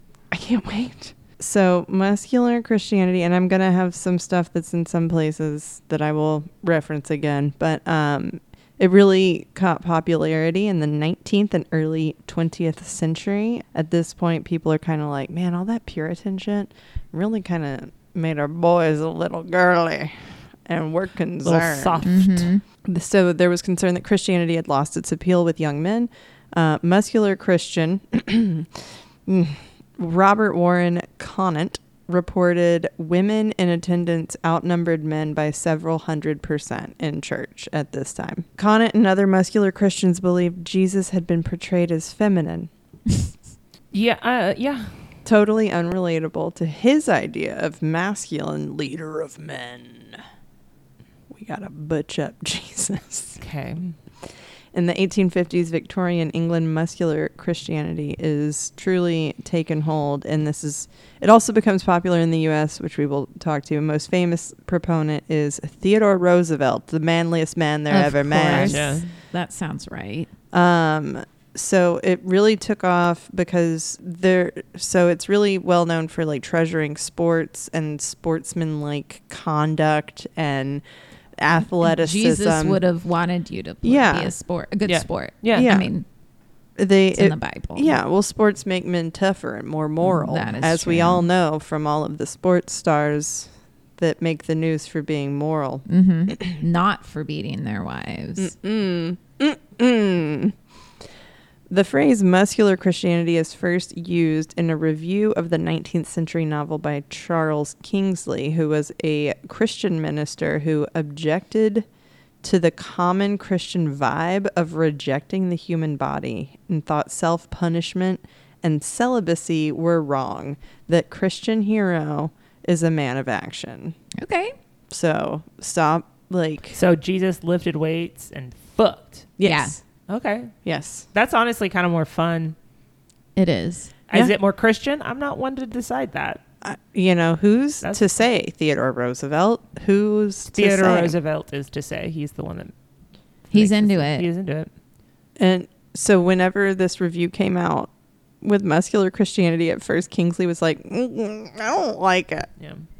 I can't wait. So, muscular Christianity, and I'm going to have some stuff that's in some places that I will reference again, but um, it really caught popularity in the 19th and early 20th century. At this point, people are kind of like, man, all that Puritan shit really kind of made our boys a little girly, and we're A little concerned. soft. Mhm. So there was concern that Christianity had lost its appeal with young men. Uh, muscular Christian mm, Robert Warren Conant reported women in attendance outnumbered men by several hundred percent in church at this time. Conant and other muscular Christians believed Jesus had been portrayed as feminine, Yeah. Uh, yeah. totally unrelatable to his idea of masculine leader of men. We gotta butch up Jesus. Okay. In the 1850s Victorian England, muscular Christianity is truly taken hold, and this is it also becomes popular in the U.S., which we will talk to. Most famous proponent is Theodore Roosevelt, the manliest man there Of ever course. met. Gotcha. That sounds right. Um, so it really took off because there. So it's really well known for like treasuring sports and sportsmanlike conduct and athleticism. Jesus would have wanted you to play, Yeah. be a sport, a good Yeah. sport. Yeah. Yeah. I mean, They it's it- in the Bible. Yeah, well, sports make men tougher and more moral, That is as we true. all know from all of the sports stars that make the news for being moral. hmm Mm-hmm. Not for beating their wives. Mm. Mm-mm. The phrase muscular Christianity is first used in a review of the 19th century novel by Charles Kingsley, who was a Christian minister who objected to the common Christian vibe of rejecting the human body and thought self punishment and celibacy were wrong, that Christian hero is a man of action. Okay. So stop, like, So Jesus lifted weights and fucked. yes, Okay. yes. That's honestly kind of more fun. It is. Is Yeah. it more Christian? I'm not one to decide that. I- you know who's That's- to say Theodore Roosevelt? Who's Theodore to say? Roosevelt is to say he's the one that He's makes into this- it. He's into it. And so, whenever this review came out with muscular Christianity, at first Kingsley was like, "Mm, "I don't like it," Yeah.